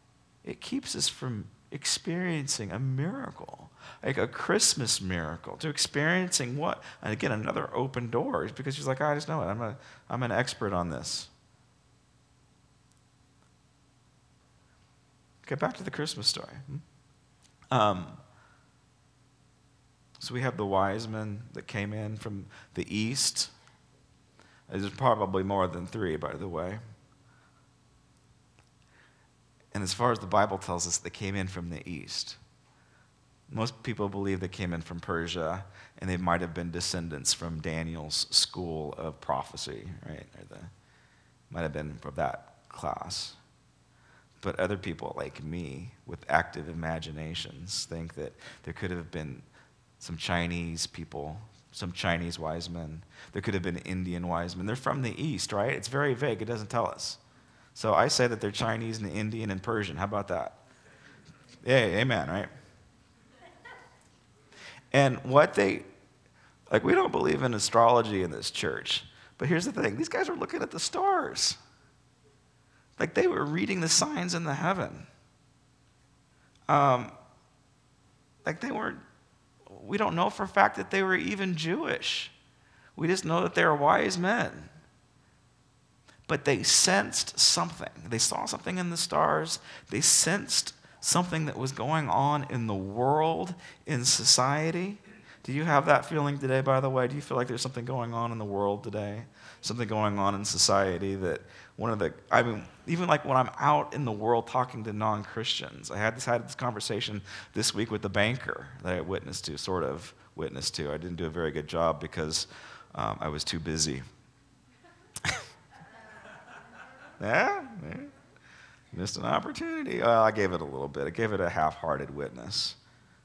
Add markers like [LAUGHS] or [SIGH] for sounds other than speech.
it keeps us from experiencing a miracle, like a Christmas miracle, to experiencing what? And again, another open door, because she's like, I just know it. I'm, a, I'm an expert on this. Okay, back to the Christmas story. Um, so we have the wise men that came in from the east. There's probably more than three, by the way. And as far as the Bible tells us, they came in from the east. Most people believe they came in from Persia, and they might have been descendants from Daniel's school of prophecy, right? Or the, might have been from that class. But other people like me with active imaginations think that there could have been some Chinese people, some Chinese wise men. There could have been Indian wise men. They're from the East, right? It's very vague, it doesn't tell us. So I say that they're Chinese and Indian and Persian. How about that? Yeah, amen, right? And what they, like, we don't believe in astrology in this church. But here's the thing these guys are looking at the stars. Like they were reading the signs in the heaven. Um, like they weren't, we don't know for a fact that they were even Jewish. We just know that they were wise men. But they sensed something. They saw something in the stars. They sensed something that was going on in the world, in society. Do you have that feeling today, by the way? Do you feel like there's something going on in the world today? Something going on in society that one of the, I mean, even like when I'm out in the world talking to non Christians, I had this, had this conversation this week with the banker that I witnessed to, sort of witnessed to. I didn't do a very good job because um, I was too busy. [LAUGHS] yeah, yeah, missed an opportunity. Well, I gave it a little bit, I gave it a half hearted witness.